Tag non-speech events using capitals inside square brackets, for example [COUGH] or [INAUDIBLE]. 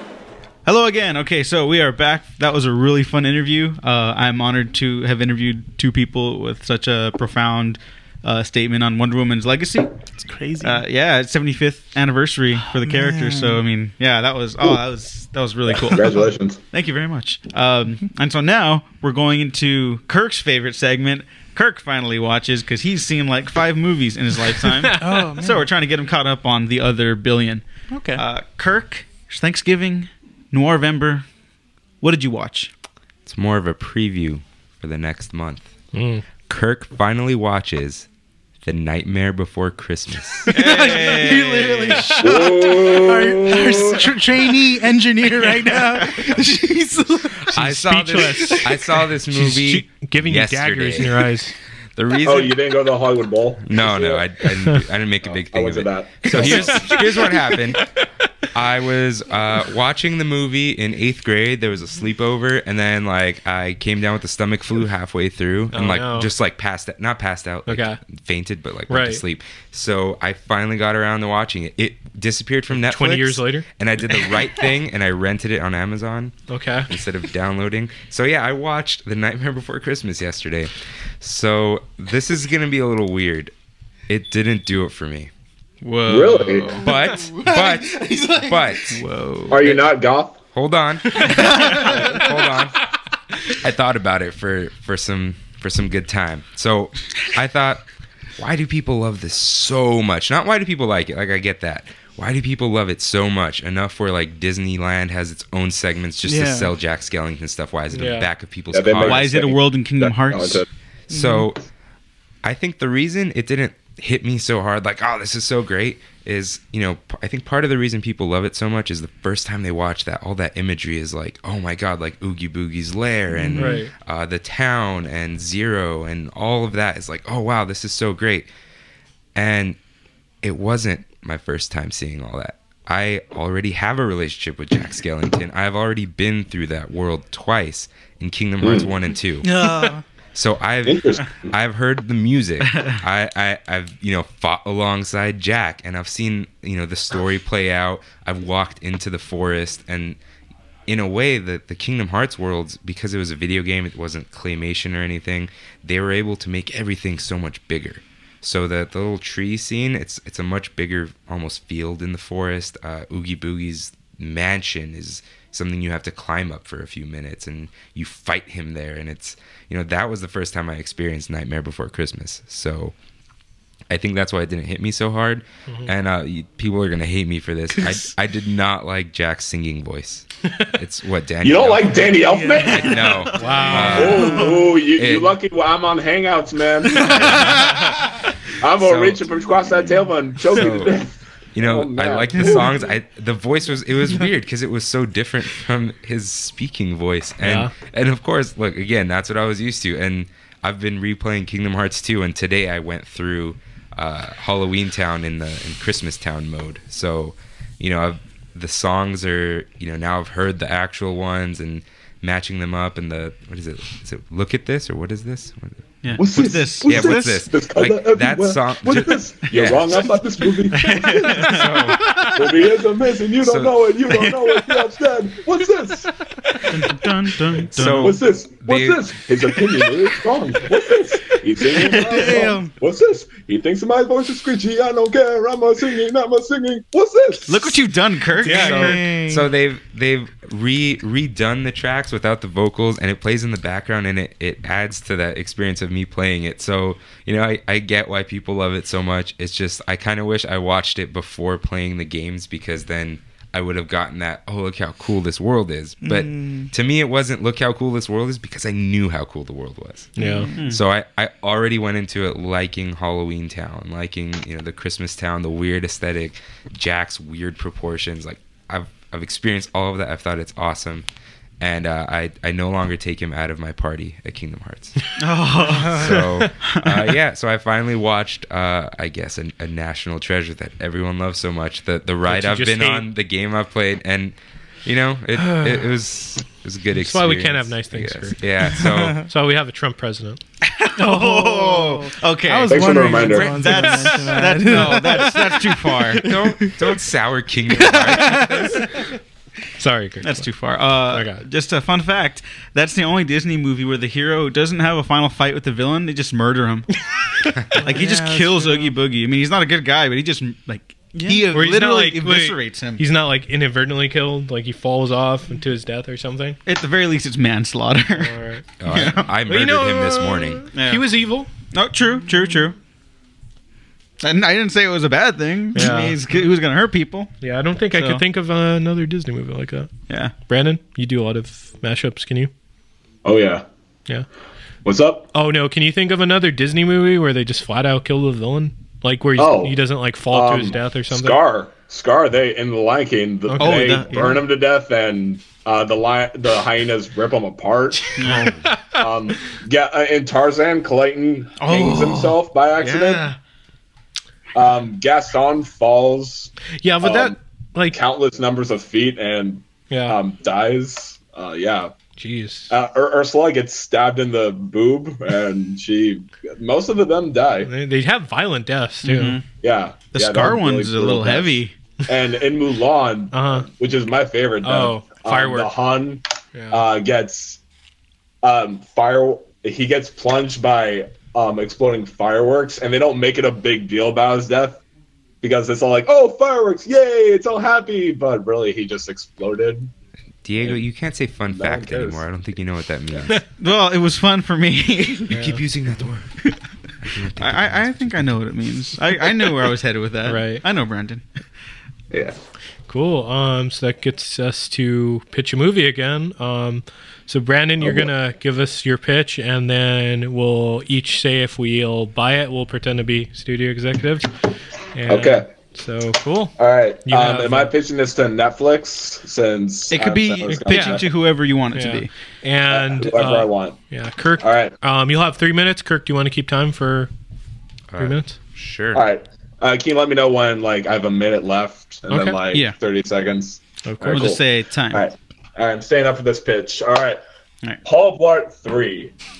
Hello again. Okay, so we are back. That was a really fun interview. Uh, I'm honored to have interviewed two people with such a profound uh, statement on Wonder Woman's legacy. It's crazy. Uh, yeah, it's 75th anniversary for the character. So I mean, yeah, that was oh, that was that was really cool. Congratulations. Thank you very much. Um, and so now we're going into Kirk's favorite segment. Kirk finally watches because he's seen like five movies [LAUGHS] in his lifetime. Oh, man. So we're trying to get him caught up on the other billion. okay. Uh, Kirk, it's Thanksgiving, Noirvember. What did you watch? It's more of a preview for the next month. Mm. Kirk finally watches The Nightmare [LAUGHS] Before Christmas. you literally shot [LAUGHS] our, our tr- trainee engineer [LAUGHS] right now. [LAUGHS] She's I saw speechless. this. I saw this She's movie. shoot- giving yesterday. you daggers in your eyes. The reason. Oh, you didn't go to the Hollywood Bowl? No, no, I, I, didn't, do- I didn't make a big I thing of it. wasn't that. [LAUGHS] So [LAUGHS] here's here's what happened. I was uh, watching the movie in eighth grade. There was a sleepover, and then like I came down with the stomach flu halfway through, and Oh, like no. just like passed out, not passed out, like, Okay. fainted, but like went Right. to sleep. So I finally got around to watching it. It disappeared from Netflix 20 years later? and I did the right thing, and I rented it on Amazon Okay. instead of downloading. So yeah, I watched The Nightmare Before Christmas yesterday. So this is gonna be a little weird. It didn't do it for me. Whoa. Really? [LAUGHS] But but but [LAUGHS] Whoa. Are you not goth? hold on. hold on. I thought about it for for some for some good time. So I thought, why do people love this so much? Not why do people like it? Like I get that. Why do people love it so much? Enough where like Disneyland has its own segments just to Yeah. sell Jack Skellington stuff. Why is it in Yeah. the back of people's Yeah, they cars? might- Why is it a world in Kingdom Hearts? No, it's So I think the reason it didn't hit me so hard, like, oh, this is so great, is, you know, p- I think part of the reason people love it so much is the first time they watch that, all that imagery is like, oh my God, like Oogie Boogie's Lair and Right. uh, the town and Zero and all of that is like, oh wow, this is so great. And it wasn't my first time seeing all that. I already have a relationship with Jack Skellington. I've already been through that world twice in Kingdom Hearts 1 and 2. uh, So I've Interesting. I've heard the music. I, I I've you know fought alongside Jack, and I've seen you know the story play out. I've walked into the forest, and in a way, the the Kingdom Hearts worlds because it was a video game, it wasn't claymation or anything. They were able to make everything so much bigger. So the, the little tree scene, it's it's a much bigger almost field in the forest. Uh, Oogie Boogie's mansion is something you have to climb up for a few minutes, and you fight him there. And it's you know that was the first time I experienced Nightmare Before Christmas. So I think that's why it didn't hit me so hard. And uh, you, people are gonna hate me for this. I, I did not like Jack's singing voice. It's what Danny. You don't like Danny [LAUGHS] Elfman? No. Uh, Wow. Oh, oh, you, you It- lucky well, I'm on [LAUGHS] Hangouts, man. I'm gonna So- reach up across that table and choke you to So- death. You know, Oh, man. I [LAUGHS] like the songs. I the voice was it was weird because it was so different from his speaking voice, and Yeah. and of course, look again, that's what I was used to, and I've been replaying Kingdom Hearts 2, and today I went through uh, Halloween Town in the in Christmas Town mode. So, you know, I've, the songs are you know now I've heard the actual ones and matching them up, and the what is it? Is it Look at this or what is this? What- Yeah. What's What's this? this? What's yeah, what's this? This color Like that everywhere. song. What's this? [LAUGHS] You're Yeah. wrong about this movie. [LAUGHS] So- movie is amazing. You don't So- know it. You don't know it. You're upset. What's this? Dun, dun, dun, dun, dun. So- What's this? What's They- this? His opinion is wrong. What's this? He's singing. Damn. What's this? He thinks my voice is screechy. I don't care. I'm a singing. I'm a singing. What's this? look what you've done, Kirk. So, so they've they've re redone the tracks without the vocals, and it plays in the background, and it, it adds to that experience of me playing it. So you know, I, I get why people love it so much. It's just I kind of wish I watched it before playing the games because then I would have gotten that. Oh, look how cool this world is! But to me, it wasn't. Look how cool this world is because I knew how cool the world was. Yeah. So I, I already went into it liking Halloween Town, liking you know the Christmas Town, the weird aesthetic, Jack's weird proportions. Like I've I've experienced all of that. I've thought it's awesome, and uh, I I no longer take him out of my party at [LAUGHS] Kingdom Hearts. [LAUGHS] so Oh. uh, yeah, so I finally watched uh, I guess a, a national treasure that everyone loves so much. The the ride you I've just been hate. on, the game I've played, and you know it it, it was. It was a good That's why we experience. can't have nice I things, guess. Kurt. [LAUGHS] Yeah, so So we have a Trump president. Oh, okay. I was Thanks for the wondering. reminder. what one's gonna that's, mention that. [LAUGHS] that's no, that's that's too far. don't don't sour Kingdom Hearts. Sorry, Kirk. That's too far. Uh, Okay. Just a fun fact: that's the only Disney movie where the hero doesn't have a final fight with the villain; they just murder him. [LAUGHS] like he just Yeah, that's kills true. Oogie Boogie. I mean, he's not a good guy, but he just like he Where he's not, literally like- wait, eviscerates him. He's not like inadvertently killed, like he falls off into his death or something. At the very least, it's manslaughter. [LAUGHS] Or Oh, I- I, murdered him uh, this morning. Yeah. He was evil. No, true, true, true. And I didn't say it was a bad thing. I Yeah. mean, [LAUGHS] he's, he was going to hurt people. Yeah, I don't think I So- could [LAUGHS] think of uh, another Disney movie like that. Yeah. Brandon, you do a lot of mashups, can you? Oh yeah. Yeah. What's up? Oh no, can you think of another Disney movie where they just flat out kill the villain? Like where he's, Oh. he doesn't like fall to his Um, death or something? Scar. Scar. They in the Lion King. The, Okay. They Oh, that- burn him to death, and uh, the lion, the hyenas rip him [LAUGHS] apart. um, yeah, uh, in Tarzan, Clayton Oh. hangs himself by accident. Um, Gaston falls Yeah, but Um, that like countless numbers of feet and yeah. um, dies. Uh, yeah, Jeez. uh, Ur- Ursula gets stabbed in the boob, and she. Most of them die. they, they have violent deaths too. Mhm. Yeah, The yeah, Scar they're really one's a brutal little deaths. heavy. And in [LAUGHS] Mulan, Uh-huh. which is my favorite. Oh, death, firework. Um, the Hun Yeah. uh, gets um, fire. He gets plunged by um, exploding fireworks, and they don't make it a big deal about his death because it's all like, "Oh, fireworks! Yay! It's all happy!" But really, he just exploded. Diego, you can't say fun No one fact cares. anymore. I don't think you know what [LAUGHS] that means. Well, it was fun for [LAUGHS] me. you keep using that word. [LAUGHS] I, I, I think I know what it means. I, I knew where I was headed with that. Right. I know Brandon. [LAUGHS] Yeah. Cool. Um, so that gets us to pitch a movie again. Um, so Brandon, you're boy. gonna give us your pitch, and then we'll each say if we'll buy it. We'll pretend to be studio executives. And Okay. So cool. All right. You Um, have- am I pitching this to Netflix? Since It could I'm be Netflix pitching contract? to whoever you want it to Yeah. be. And whoever I uh, want. yeah, Kirk. All right. Um, you'll have three minutes. Kirk, do you want to keep time for three minutes? Sure. All right. Uh, can you let me know when like I have a minute left and Okay. then like Yeah. 30 seconds? Of All We'll right, course. just cool. say time. All right. All right. I'm staying up for this pitch. All right. All right. Paul Blart 3,